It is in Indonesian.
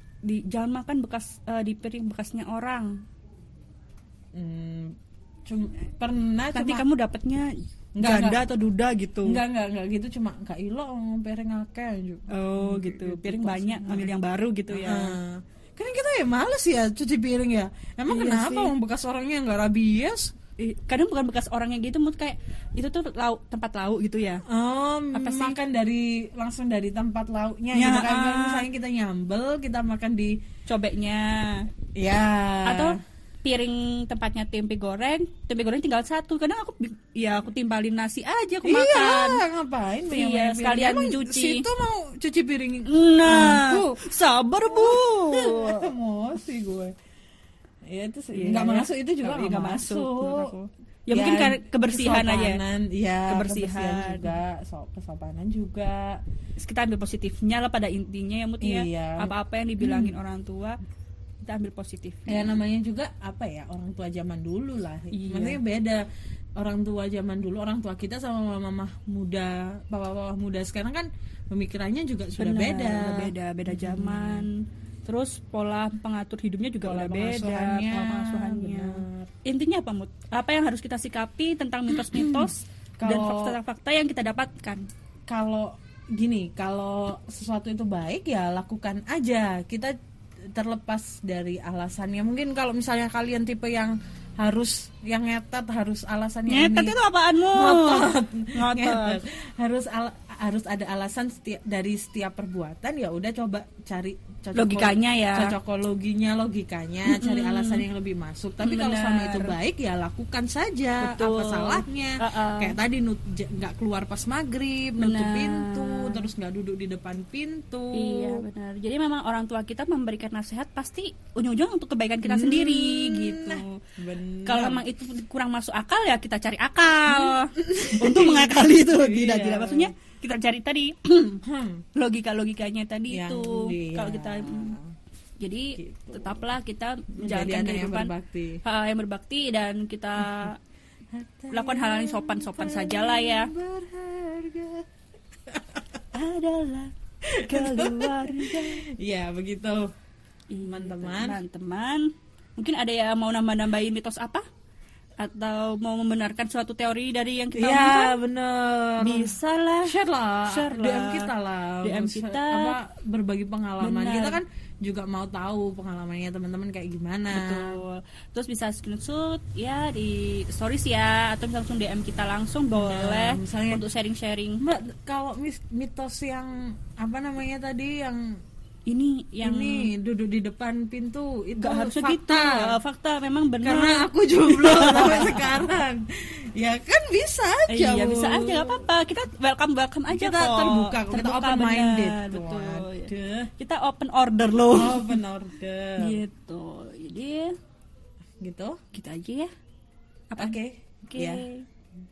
di jangan makan bekas eh, di piring bekasnya orang hmm, cum- pernah nanti cuma- kamu dapatnya Nggak, janda nggak. atau duda gitu Enggak, enggak, enggak gitu cuma enggak ilo piring akeh juga. oh gitu piring banyak ngambil yang baru gitu ya Heeh. Iya. Kan kita ya males ya cuci piring ya. Emang Iya kenapa sih. orang bekas orangnya enggak rabies? Ih, kadang bukan bekas orangnya gitu mood kayak itu tuh lau, tempat lauk gitu ya Em, Apa sih? makan dari langsung dari tempat lauknya Ya, gitu kan. Kalau ah. misalnya kita nyambel, kita makan di cobeknya ya atau piring tempatnya tempe goreng tempe goreng tinggal satu kadang aku bi- ya aku timbalin nasi aja aku iya, makan ngapain Iya, banyak-banyak piring? sekalian Emang cuci. Situ mau cuci piring nah sabar bu emosi gue. Ya itu sih. Iya, Enggak iya. masuk itu juga Nggak- enggak nggak masuk, menurut aku. masuk. ya, mungkin karena kebersihan aja kesopanan, iya Kebersihan. kebersihan, juga so- kesopanan juga Terus kita ambil positifnya lah pada intinya ya Mut ya Iya. Hmm. apa-apa yang dibilangin orang tua kita ambil positif ya namanya juga apa ya orang tua zaman dulu lah Iya. maksudnya beda orang tua zaman dulu orang tua kita sama mama muda papa-papa muda sekarang kan pemikirannya juga Iya, sudah Benar, beda Hmm. udah beda beda zaman terus pola pengatur hidupnya juga Pola udah beda pengasuhannya, pola pengasuhannya benar. intinya apa Mut? apa yang harus kita sikapi tentang mitos-mitos dan Kalau- fakta-fakta yang kita dapatkan kalau gini kalau sesuatu itu baik ya lakukan aja kita terlepas dari alasannya mungkin kalau misalnya kalian tipe yang harus yang ngetat harus alasannya nyetet ini. itu apaan Mut? Iya, ngotot Ngetet. harus al- harus ada alasan setiap dari setiap perbuatan ya udah coba cari cocokolo- Logikanya ya. cocokologinya logikanya cari alasan yang lebih masuk tapi kalau Benar. sama itu baik ya lakukan saja Betul. apa salahnya Uh-uh. kayak tadi nut- j- nggak keluar pas maghrib nutup Benar. pintu terus nggak duduk di depan pintu Iya benar. Jadi memang orang tua kita memberikan nasihat pasti ujung-ujung untuk kebaikan kita sendiri gitu. benar. Kalau memang itu kurang masuk akal ya kita cari akal untuk Hmm. mengakali itu. Tidak Iya. tidak maksudnya kita cari tadi Hmm. logika-logikanya tadi Yang itu. iya. gitu, Kalau kita mm, jadi Gitu. tetaplah kita menjadi menjalankan anak yang kehidupan berbakti ah, yang berbakti dan kita lakukan hal-hal yang sopan-sopan sajalah ya. berharga Adalah keluarga. Iya begitu Teman-teman. Iya, teman-teman teman mungkin ada yang mau nambah-nambahin mitos apa atau mau membenarkan suatu teori dari yang kita Iya omongkan? bener bisa lah share lah, Share lah. DM kita lah, DM Share- kita. apa berbagi pengalaman. Benar. Kita kan juga mau tahu pengalamannya teman-teman kayak gimana. betul terus bisa screenshot ya di stories ya atau bisa langsung DM kita langsung boleh Iya, misalnya- untuk sharing-sharing Mbak, kalau mis- mitos yang apa namanya tadi yang, ini yang ini duduk di depan pintu itu Hmm. nggak harusnya fakta. gitu Eh, fakta memang benar Karena aku jomblo sampai sekarang. Ya kan bisa Eh, aja. iya Bu. bisa aja nggak apa-apa kita welcome welcome aja Kita kok. terbuka, kita open benar, minded. betul iya. Waduh. kita open order loh Open order. gitu jadi Gitu. gitu aja ya Oke. oke Ya.